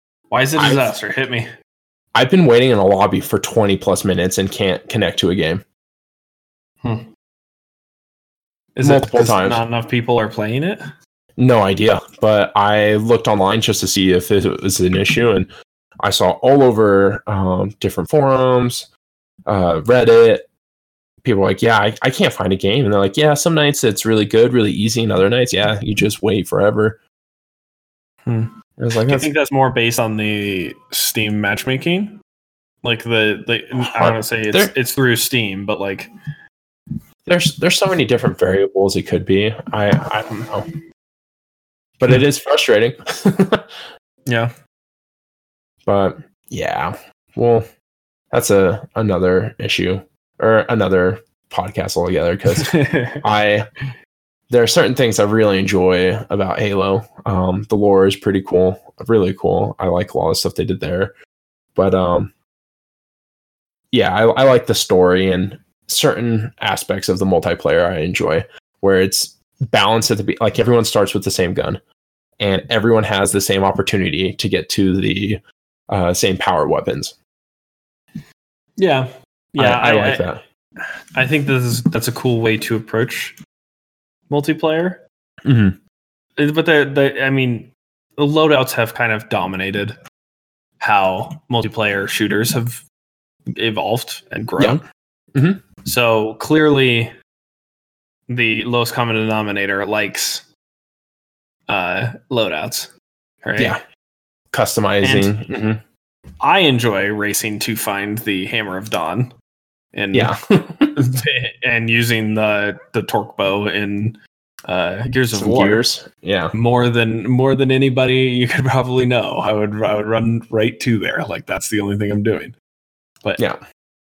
Why is it a I've- disaster? Hit me. I've been waiting in a lobby for 20 plus minutes and can't connect to a game. Hmm. Is Multiple it 'cause times. not enough people are playing it? No idea, but I looked online just to see if it was an issue, and I saw all over um, different forums, uh, Reddit. People like, "Yeah, I, I can't find a game," and they're like, "Yeah, some nights it's really good, really easy, and other nights, yeah, you just wait forever." Hmm. I was like, I think that's more based on the Steam matchmaking. Like the, the I don't want to say it's There- it's through Steam, but like there's there's so many different variables it could be. I I don't know, but it is frustrating. yeah. but yeah, well, that's a another issue or another podcast altogether because I there are certain things I really enjoy about Halo. Um, the lore is pretty cool, really cool. I like a lot of stuff they did there, but um, yeah, I, I like the story and certain aspects of the multiplayer I enjoy, where it's balanced at the be- like everyone starts with the same gun, and everyone has the same opportunity to get to the uh, same power weapons. yeah. Yeah, I, I like that. I think this is that's a cool way to approach multiplayer. Mhm. Uh, But the the I mean, the loadouts have kind of dominated how multiplayer shooters have evolved and grown. Mhm. So clearly, the lowest common denominator likes uh, loadouts. Right? Yeah, customizing. mhm. I enjoy racing to find the Hammer of Dawn, and Yeah. and using the the torque bow in uh, Gears of War gears. Yeah. more than more than anybody you could probably know. I would I would run right to there. Like that's the only thing I'm doing. But Yeah.